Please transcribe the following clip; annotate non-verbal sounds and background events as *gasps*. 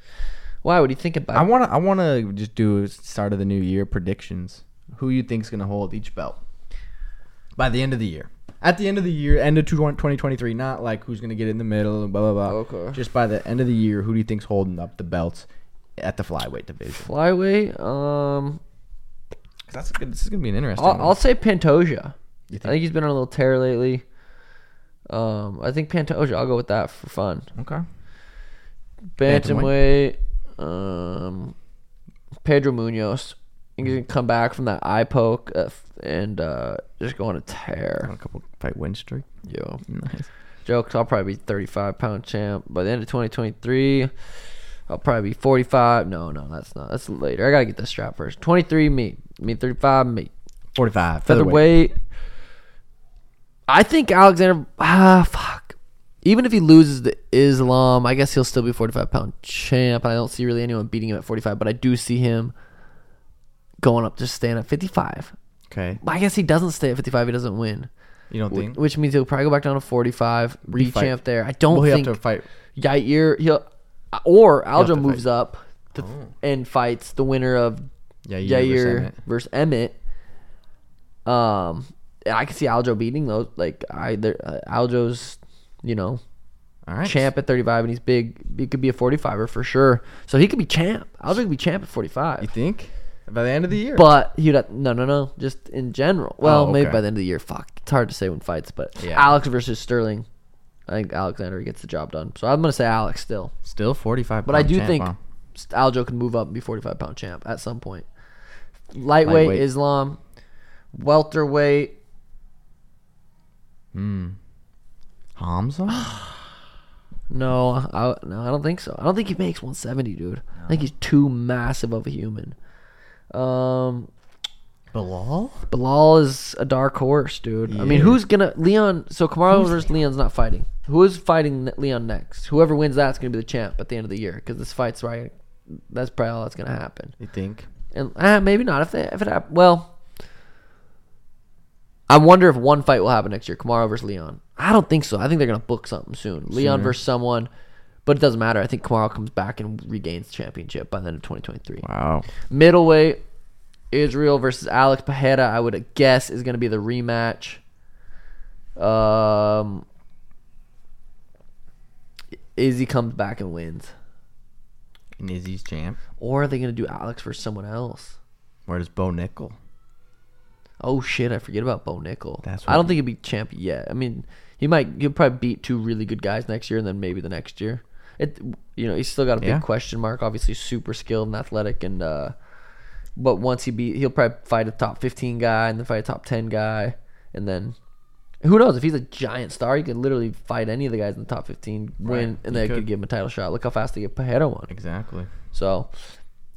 Why? What are you thinking about? I wanna I wanna just do a start of the new year predictions. Who you think's gonna hold each belt by the end of the year? At the end of the year, end of 2023, not like who's gonna get in the middle and blah blah blah. Okay. Just by the end of the year, who do you think's holding up the belts at the flyweight division? Flyweight. Um, 'Cause That's a good. This is gonna be an interesting. I'll, one. I'll say Pantoja. You think- I think he's been on a little tear lately. Um, I think Pantoja. I'll go with that for fun. okay. Bantamweight. Um, Pedro Munoz. I think he's gonna come back from that eye poke uh, f- and uh, just go on a On tear. a couple fight win streak. Yo, Nice. jokes. I'll probably be 35 pound champ by the end of 2023. I'll probably be 45. No, no, that's not. That's later. I gotta get the strap first. 23 me, me 35 me. Forty-five. featherweight. I think Alexander. Ah, fuck. Even if he loses to Islam, I guess he'll still be 45 pound champ. I don't see really anyone beating him at 45, but I do see him going up to stand at 55. Okay. But I guess he doesn't stay at 55. He doesn't win, You don't think? which means he'll probably go back down to 45, be Refight. champ there. I don't Well, he have think to fight. Yair he'll or to Aljo fight. Oh. moves up to, and fights the winner of Yeah, Yair, versus Emmett. Um, I can see Aljo beating those. Like I, there- uh, Aljo's, you know, All right. champ at 35, and he's big. He could be a 45er for sure. So he could be champ. Aljo could be champ at 45. You think? By the end of the year. *laughs* But he'd have, no no no just in general. Well, Oh, maybe okay. by the end of the year. Fuck, it's hard to say when fights. But Yeah. Alex versus Sterling, I think Alexander gets the job done. So I'm gonna say Alex still. Still 45. But I pound do champ, think wow. Aljo can move up and be 45 pound champ at some point. Lightweight, Lightweight. Islam, welterweight. *gasps* Hamza? No, I, no, I don't think so. I don't think he makes 170, dude. I think he's too massive of a human. Um, Bilal? Bilal is a dark horse, dude. I mean, Yeah. who's gonna Leon? So Kamaru versus Leon's not fighting. Who is fighting ne- Leon next? Whoever wins that's gonna be the champ at the end of the year because this fight's right. That's probably all that's gonna happen. You think? and eh, maybe not if they if it hap- well I wonder if one fight will happen next year Kamara versus Leon I don't think so I think they're gonna book something soon Leon versus someone but it doesn't matter I think Kamara comes back and regains championship by the end of 2023 Wow. middleweight Israel versus Alex Pajeda I would guess is gonna be the rematch um Izzy comes back and wins And Izzy's champ. or are they gonna do Alex versus someone else Where does Bo Nickel? Oh shit, I forget about Bo Nickel. That's I what- don't think he'll be champ yet. I mean, he might he'll probably beat two really good guys next year and then maybe the next year. It you know, he's still got a big Yeah. question mark. Obviously super skilled and athletic and uh but once he beat he'll probably fight a top fifteen guy and then fight a top ten guy and then who knows if he's a giant star, he could literally fight any of the guys in the top fifteen, win, Right, and he they could. could. give him a title shot. Look how fast they get Pajero on. Exactly. So